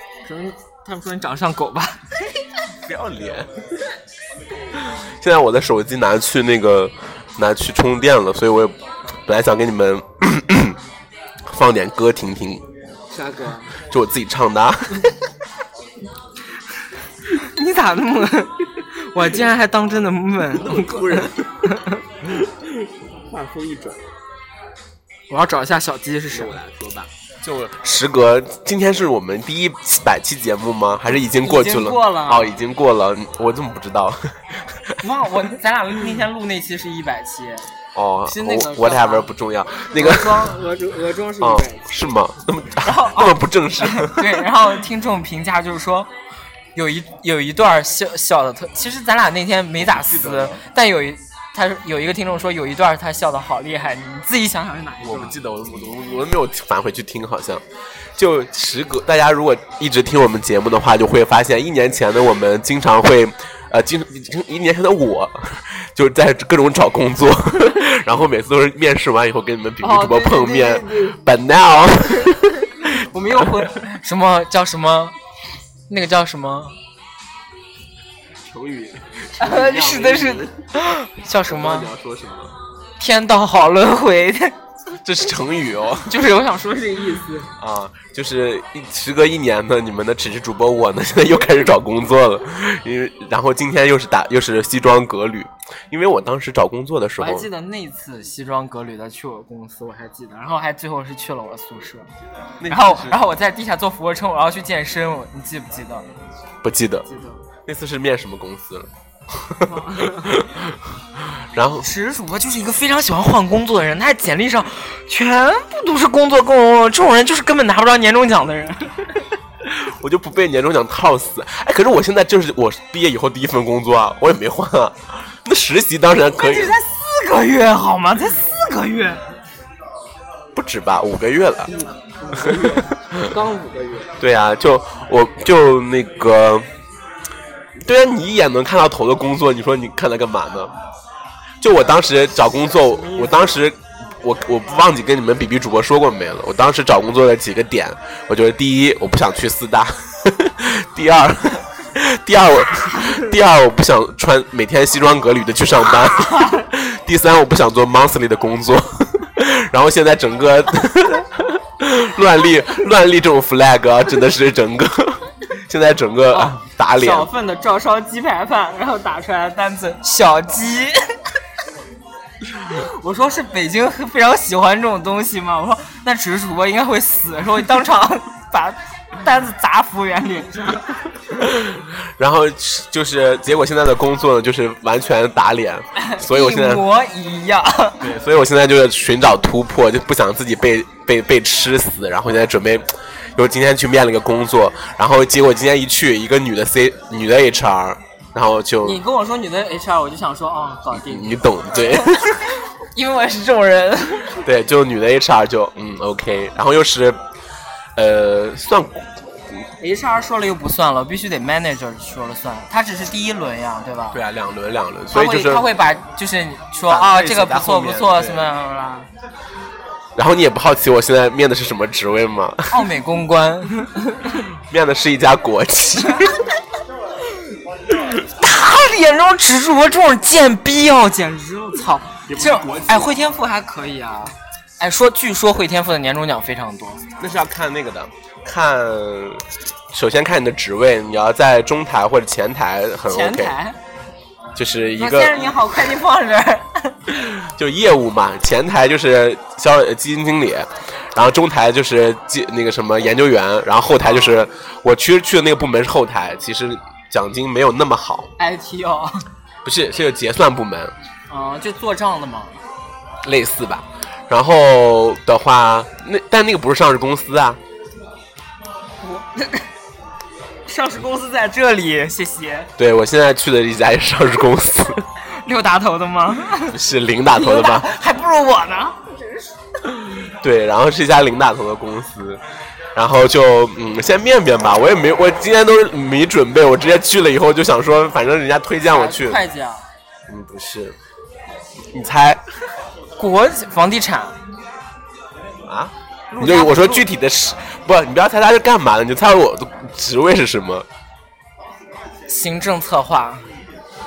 可能他们说你长得像狗吧？不要脸！现在我的手机拿去那个拿去充电了，所以我也本来想给你们 放点歌听听，啥狗？就我自己唱的啊。 你咋那么？ 我竟然还当真的问，突然，话锋一转，我要找一下小鸡是谁。说吧。就时隔今天是我们第一百期节目吗？还是已经过去已了？经过了哦，已经过了，我怎么不知道？ 忘了我咱俩那天录那期是一百期，哦是那个我，whatever 吧不重要。那个装额装额装是哦100，是吗？那 么后哦 那么不 正式。对，然后听众评价就是说。有一有一段笑笑的特，其实咱俩那天没咋撕，但有一他有一个听众说有一段他笑的好厉害，你自己想想是哪一我不段？记得，我我我我都没有返回去听，好像就时隔大家如果一直听我们节目的话，就会发现一年前的我们经常会，呃，经经一年前的我 就在各种找工作， 然后每次都是面试完以后跟你们比比哦主播对对碰对面、对对 b u t now 我们又回什么叫什么，那个叫什么？成语呃是的，是的，叫什么？要说什么？天道好轮回， 这是成语哦。就是我想说这个意思。啊，就是一时隔一年呢，你们的只是主播我呢，现在又开始找工作了，因为然后今天又是打又是西装革履，因为我当时找工作的时我还候记，得那次西装革履的去我公司，我还记得，然后还最后是去了我的宿舍，然后然后我在地下做俯卧撑，我要去健身，我你记不记得？不记得记得。那次是面什么公司了， 然后史主播就是一个非常喜欢换工作的人，他在简历上全部都是工作工作，这种人就是根本拿不着年终奖的人。我就不被年终奖套死，哎，可是我现在就是我毕业以后第一份工作啊，我也没换啊，那实习当然可但以是，才四个月好吗？才四个月，不止吧，五个月嗯了。刚五个月。对啊，就我就那个，对啊，你一眼能看到头的工作，你说你看它干嘛呢？就我当时找工作，我当时我我不忘记跟你们比比主播说过没了。我当时找工作的几个点，我觉得第一，我不想去四大； 第二，第二我第二我不想穿每天西装革履的去上班； 第三，我不想做 monthly 的工作。 然后现在整个 乱立乱立这种 flag 啊，真的是整个 现在整个啊打脸。小份的照烧鸡排饭，然后打出来的单词小鸡。 我说是北京非常喜欢这种东西吗？我说那只是主播应该会死，说我当场把单子砸服务员脸上。然后就是结果现在的工作呢，就是完全打脸， 所以我现在一模一 样。对，所以我现在就是寻找突破，就不想自己被被被吃死，然后现在准备。就今天去面了一个工作，然后结果今天一去，一个女的 C 女的 HR，然后就你跟我说你的 HR，我就想说哦，搞 定，你懂 对因为我是这种人。对，就女的 HR 就嗯 OK，然后又是呃算 HR 说了又不算了，必须得 manager 说了算，他只是第一轮呀，对吧？对啊两轮两轮，他所以就会是他会把就是说反馈啊、这个写在不错后不面错对什么什么啦。然后你也不好奇我现在面的是什么职位吗？ 奥美公关， 面的是一家国企，他眼中只主播这种贱逼哦，简直我操！也不是这国企哎，会天赋还可以啊。哎，说据说会天赋的年终奖非常多，那是要看那个的，看首先看你的职位，你要在中台或者前台很 OK，前台。就是一马个先生你好，快递放这儿。 就业务嘛，前台就是销呃基金经理，然后中台就是技那个什么研究员，然后后台就是我其实去的那个部门是后台，其实奖金没有那么好， IT 哦，不是是个结算部门，啊，就做账的嘛。类似吧。然后的话，那但那个不是上市公司啊，上市公司在这里，谢谢。对我现在去的一家也是上市公司， 六打头的吗？是零打头的吧？还不如我呢。 对，然后是一家零打头的公司，然后就嗯，先面面吧，我也没，我今天都是没准备，我直接去了以后就想说，反正人家推荐我去，会计啊，嗯，不是，你猜国企房地产，啊？你就我说具体的是不，你不要猜他是干嘛的，你就猜我的职位是什么。行政策划、